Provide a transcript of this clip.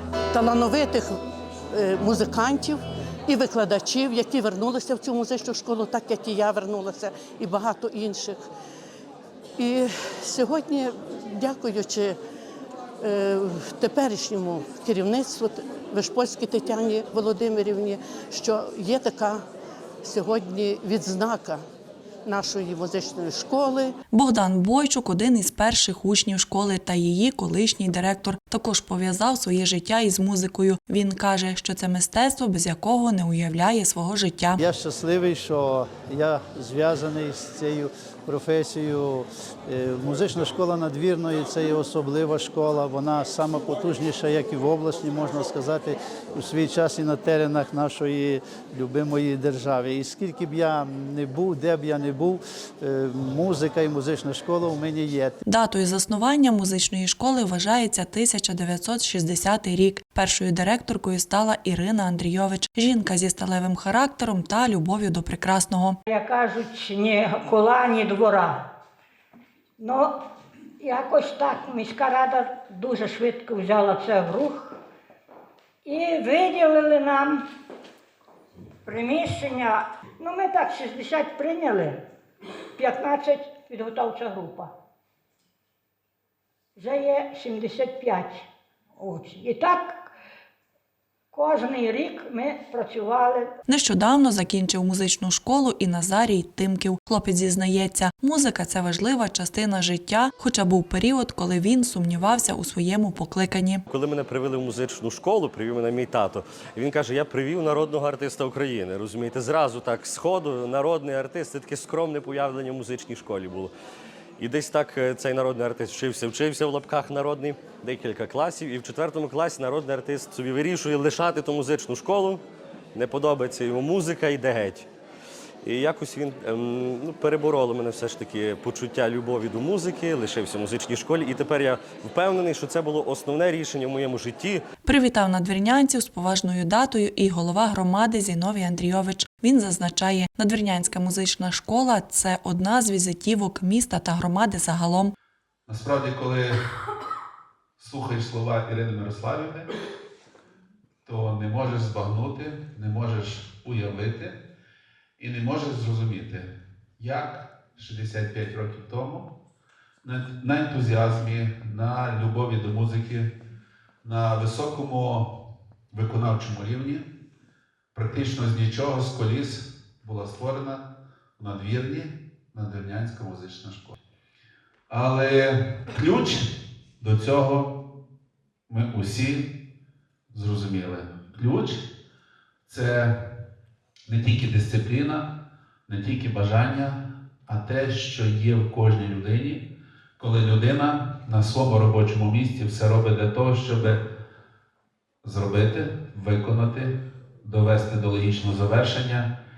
талановитих е, музикантів і викладачів, які вернулися в цю музичну школу, так як і я вернулася, і багато інших. І сьогодні, дякуючи е, теперішньому керівництву Вишпольській Тетяні Володимирівні, що є така сьогодні відзнака нашої музичної школи. Богдан Бойчук, один із перших учнів школи та її колишній директор, також пов'язав своє життя із музикою. Він каже, що це мистецтво, без якого не уявляє свого життя. Я щасливий, що я зв'язаний з цією професією. Е, Музична школа надвірної це є особлива школа. Вона сама потужніша, як і в області, можна сказати, у свій час і на теренах нашої любимої держави. І скільки б я не був, де б я не був, е, музика і музична школа у мене є. Датою заснування музичної школи вважається 1960 рік. Першою директоркою стала Ірина Андрійович, жінка зі сталевим характером та любов'ю до прекрасного. як кажуть, ні кола, ні двора. Ну, якось так міська рада дуже швидко взяла це в рух і виділили нам приміщення. Ну, ми так 60 прийняли, 15 підготовча група. Вже є 75 учнів. І так кожний рік ми працювали Нещодавно закінчив музичну школу і Назарій Тимків. Хлопець зізнається, музика це важлива частина життя, хоча був період, коли він сумнівався у своєму покликанні. Коли мене привели в музичну школу, привів мене мій тато. Він каже: я привів народного артиста України. Розумієте, зразу так з ходу народний артист, це таке скромне появлення в музичній школі було. І десь так е, цей народний артист вчився, вчився в лапках народний декілька класів. І в четвертому класі народний артист собі вирішує лишати ту музичну школу. Не подобається йому музика, йде геть. І якось він ем, ну, перебороло мене все ж таки почуття любові до музики, лишився в музичній школі. І тепер я впевнений, що це було основне рішення в моєму житті. Привітав надвірнянців з поважною датою і голова громади Зіновій Андрійович. Він зазначає, надвірнянська музична школа це одна з візитівок міста та громади загалом. Насправді, коли слухаєш слова Ірини Мирославівни, то не можеш збагнути, не можеш уявити і не можеш зрозуміти, як 65 років тому на, ентузіазмі, на любові до музики, на високому виконавчому рівні, практично з нічого, з коліс була створена в надвірні Надвірнянська музична школа. Але ключ до цього ми усі зрозуміли. Ключ це не тільки дисципліна, не тільки бажання, а те, що є в кожній людині, коли людина на своєму робочому місці все робить для того, щоб зробити, виконати, довести до логічного завершення